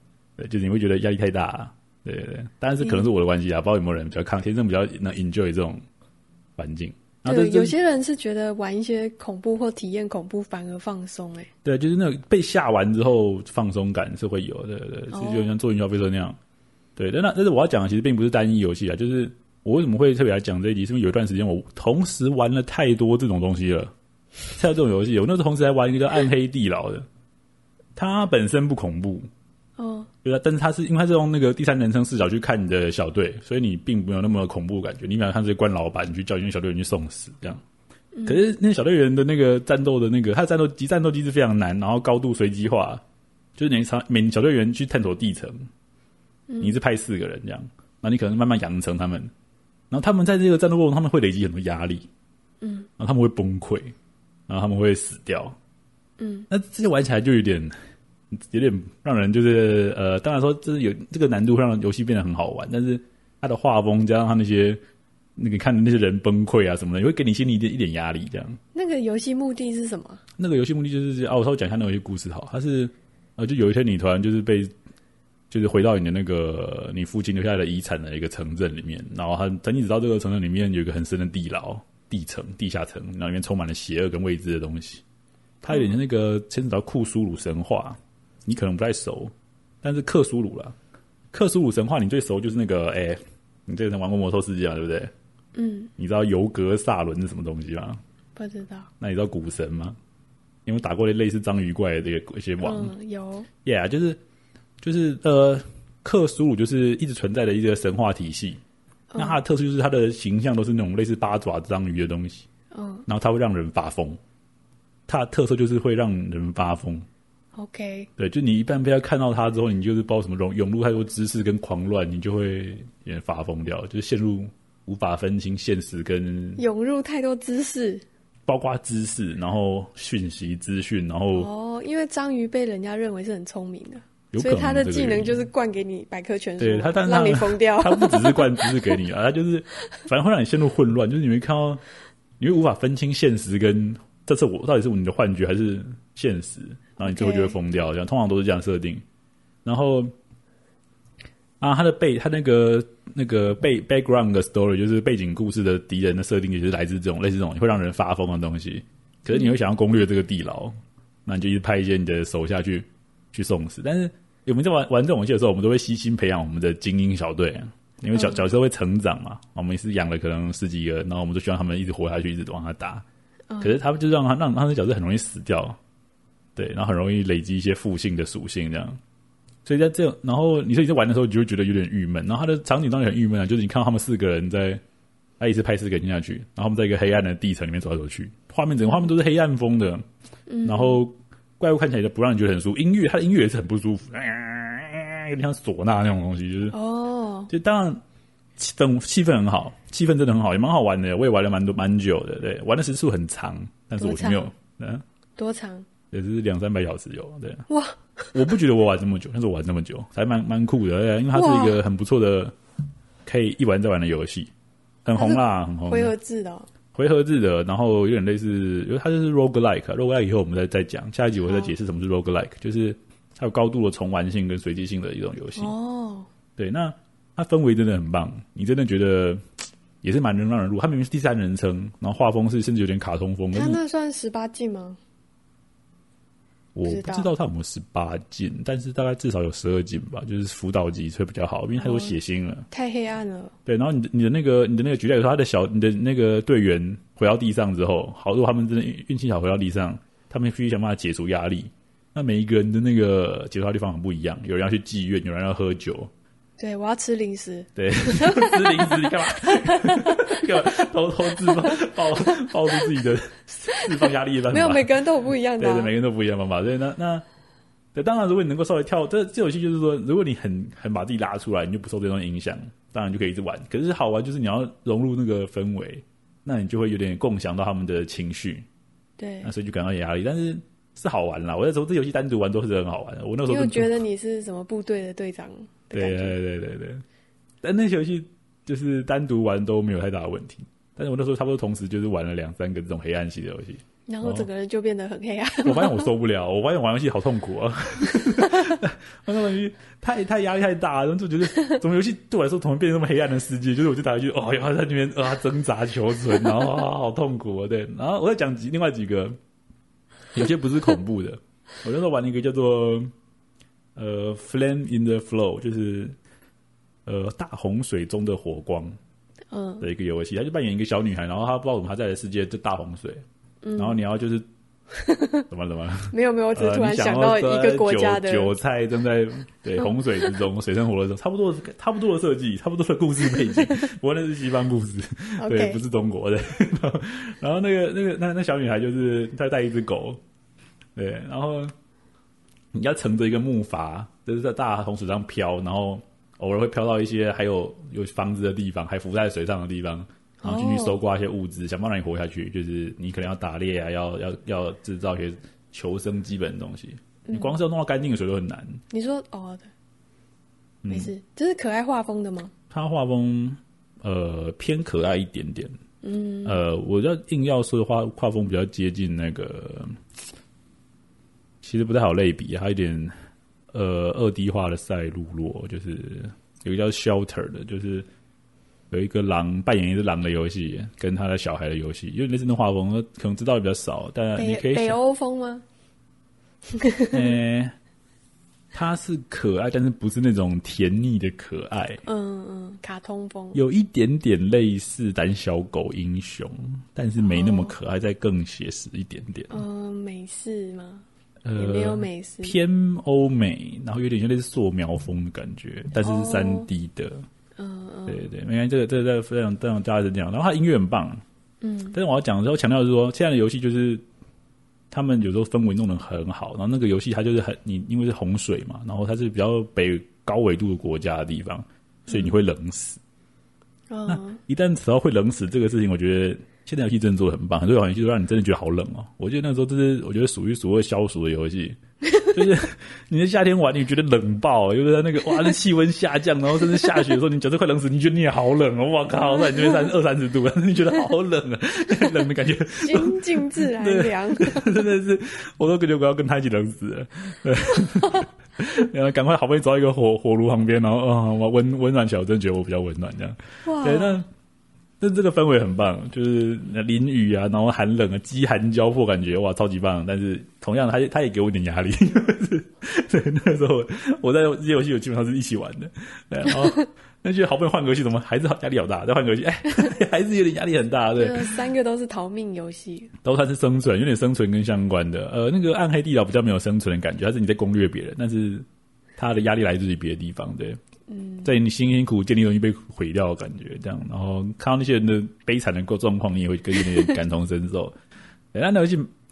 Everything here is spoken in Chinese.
对，就是你会觉得压力太大。对对对，但是可能是我的关系啊，不知道有没有人比较抗，天生比较能 enjoy 这种环境。然后对，这有些人是觉得玩一些恐怖或体验恐怖反而放松，哎，对，就是那种被吓完之后放松感是会有的，对对，哦是就像坐云霄飞车那样。对，但那但是我要讲的其实并不是单一游戏啊，就是我为什么会特别来讲这一集，是因为有一段时间我同时玩了太多这种东西了，才有这种游戏。我那时候同时还玩一个叫《暗黑地牢》的，它本身不恐怖，哦，对啊，但是它是因为它是用那个第三人称视角去看你的小队，所以你并没有那么恐怖的感觉。你想看这些官老板，你去叫你的小队员去送死这样。可是那个小队员的那个战斗的那个，他的战斗机战斗机制非常难，然后高度随机化，就是你常每小队员去探索地层，你是派四个人这样，然后你可能慢慢养成他们，然后他们在这个战斗过程，他们会累积很多压力，嗯，然后他们会崩溃，然后他们会死掉，嗯，那这些玩起来就有点有点让人就是呃，当然说这是有这个难度让游戏变得很好玩，但是它的画风加上它那些那个看的那些人崩溃啊什么的，也会给你心里一点一点压力。这样，那个游戏目的是什么？那个游戏目的就是啊，我稍微讲一下那个游戏故事好，它是呃，就有一天你突然就是被就是回到你的那个你父亲留下来的遗产的一个城镇里面，然后他他一直到这个城镇里面有一个很深的地牢、地层、地下层，然后里面充满了邪恶跟未知的东西。它有点像那个牵扯到库苏鲁神话，你可能不太熟，但是克苏鲁啦，克苏鲁神话你最熟就是那个哎、你这个人玩过《魔兽世界》嘛，对不对？嗯，你知道尤格萨伦是什么东西吗？不知道。那你知道股神吗？因为打过类似章鱼怪的这个一些网、嗯，有 y e a h 就是就是呃，克苏鲁就是一直存在的一个神话体系。那它的特殊就是它的形象都是那种类似八爪章鱼的东西，嗯，然后它会让人发疯。它的特色就是会让人发疯， OK，对，就你一旦被它看到它之后，你就是不知道什么涌涌入太多知识跟狂乱，你就会有点发疯掉，就是陷入无法分清现实跟涌入太多知识包括知识，然后讯息资讯，然后哦，因为章鱼被人家认为是很聪明的。嗯有可所能以他的这个技原能因就是灌给你百科全书，对他，但是他。让你疯掉 他不只是灌知识给你啊，他就是反正会让你陷入混乱，就是你会看到，你会无法分清现实跟这次我到底是你的幻觉还是现实，然后你最后就会 OK 疯掉。这样通常都是这样设定。然后啊，他的背他那个那个背 background 的 story 就是背景故事的敌人的设定，也是来自这种类似这种会让人发疯的东西。可是你会想要攻略这个地牢，那你就一直派一些你的手下去去送死。但是我们在玩玩这种游戏的时候，我们都会悉心培养我们的精英小队，因为小角色会成长嘛。我们也是养了可能十几个，然后我们就希望他们一直活下去，一直往下打。可是他们就让他让他的角色很容易死掉，对，然后很容易累积一些负性的属性这样。所以在这，然后你说你在玩的时候，你就会觉得有点郁闷。然后他的场景当然很郁闷啊，就是你看到他们四个人在，他一次派四个人下去，然后他们在一个黑暗的地层里面走来走去，画面整个画面都是黑暗风的，然后怪物看起来也不让你觉得很舒服，音乐它的音乐也是很不舒服，啊有点像唢呐那种东西，就是哦，就当然气氛气氛很好，气氛真的很好，也蛮好玩的。我也玩了蛮多蛮久的，对，玩的时速很长，但是我就没有多，嗯，多长？也是两三百小时有。对，哇，我不觉得我玩这么久，但是我玩这么久还蛮蛮酷的，对因为它是一个很不错的可以一玩再玩的游戏，很红啦，很红回合制的哦、回合制的，然后有点类似，因为它就是 roguelike，roguelike、roguelike 以后我们再再讲，下一集我再解释什么是 roguelike，就是它有高度的重玩性跟随机性的一种游戏。哦，对，那它氛围真的很棒，你真的觉得也是蛮能让人入。它明明是第三人称，然后画风是甚至有点卡通风，但他是那算十八禁吗？我知不道知道它有没有十八禁，但是大概至少有十二禁吧，就是辅导级会比较好，因为它嗯有血腥了。太黑暗了。对，然后你的你的那个你的那个局代，他的小你的那个队员回到地上之后，好，如果他们真的运气好回到地上，他们必须想办法解除压力。那每一个人的那个解除压力方法不一样，有人要去妓院，有人要喝酒，对，我要吃零食。 对，吃零食你干嘛？干嘛偷偷自爆爆爆出自己的释放压力的办 法？没有，每个人都有不一样的、对啊。对，每个人都不一样方法。对，那那对，当然，如果你能够稍微跳，这这游戏就是说，如果你很很把自己拉出来，你就不受这种影响，当然你就可以一直玩。可是好玩就是你要融入那个氛围，那你就会有点共享到他们的情绪，对那，所以就感到有压力，但是。是好玩啦！我那时候这游戏单独玩都是很好玩的。我那时候因为我真的觉得你是什么部队的队长的感对啊觉。对对对对，但那些游戏就是单独玩都没有太大的问题。但是我那时候差不多同时就是玩了两三个这种黑暗系的游戏，然后整个人就变得很黑暗。 我发现我受不了，我发现玩游戏好痛苦啊！ 玩游戏太太压力太大了，然后就觉得怎么游戏对我来说怎么变成那么黑暗的世界？就是我就打一句哦，然后在那边啊挣扎求存，然后啊好痛苦啊！对，然后我再讲几另外几个，有些不是恐怖的， 我那时候玩了一个叫做呃 “Flame in the Flow”，就是呃大洪水中的火光。嗯，的一个游戏，他就扮演一个小女孩，然后她不知道怎么她在的世界就大洪水，然后你要就是 怎么了怎么了？没有没有，我只是呃突然你想到要一个在国韭家的，韭菜正在 对洪水之中、水深火热中，差不多差不多的设计，差不多的故事背景，不过那是西方故事，对， OK 不是中国的。然后然后那个那个那那小女孩就是她带一只狗，对，然后你要乘着一个木筏，就是在大洪水上飘，然后偶尔会飘到一些还有有房子的地方，还浮在水上的地方。然后进去哦搜刮一些物资，想办法让你活下去。就是你可能要打猎啊，要要要制造一些求生基本的东西。嗯你光是要弄到干净的水都很难。你说哦，嗯没事，这是可爱画风的吗？他画风呃偏可爱一点点，嗯，呃，我要硬要说的话，画风比较接近那个，其实不太好类比，啊还有一点呃二 D 化的赛璐珞，就是有一个叫 Shelter 的，就是有一个狼扮演一只狼的游戏，跟他的小孩的游戏，因为类似的画风，可能知道的比较少，但呃你北可以北想，欧风吗？呃，它是可爱，但是不是那种甜腻的可爱，嗯嗯，卡通风。有一点点类似胆小狗英雄，但是没那么可爱，再更写实一点点。嗯、美式吗？呃也没有美式。偏欧美，然后有点像类似素描风的感觉，但是是三 D 的。嗯嗯对对，没关系，这个这个非常非常大家讲。然后他音乐很棒，嗯，但是我要讲的时候强调的是说，现在的游戏就是他们有时候氛围弄得很好，然后那个游戏它就是很你因为是洪水嘛，然后它是比较北高纬度的国家的地方，所以你会冷死。哦，一旦死到会冷死这个事情，我觉得现在游戏真的做的很棒，很多游戏都让你真的觉得好冷哦。我记得那时候这是我觉得数一数二消暑的游戏，就是你在夏天玩，你觉得冷爆，就是在那个哇，那气温下降，然后甚至下雪的时候，你觉得快冷死，你觉得你也好冷哦，哇靠，在你这边三二三十度，但是你觉得好冷啊，冷的感觉 心静自然凉。真的是，我都感觉我要跟他一起冷死了。 对然后赶快好不容易找到一个火火炉旁边，然后啊、嗯，温温暖起来，我真的觉得我比较温暖这样。哇，对，但但这个氛围很棒，就是淋雨啊，然后寒冷啊，饥寒交迫感觉，哇，超级棒！但是同样，他也他也给我一点压力。 对，那时候我在这些游戏，我基本上是一起玩的。对，然后 那就好不容易换个游戏，怎么还是压力好大？再换个游戏，哎， 还是有点压力很大。对，这三个都是逃命游戏。都算是生存，有点生存跟相关的。呃，那个暗黑地牢比较没有生存的感觉，它是你在攻略别人，但是它的压力来自于别的地方，对。嗯，在你辛辛苦苦建立的东西被毁掉的感觉，这样，然后看到那些人的悲惨的状况，你也会跟有点感同身受。 对那那游戏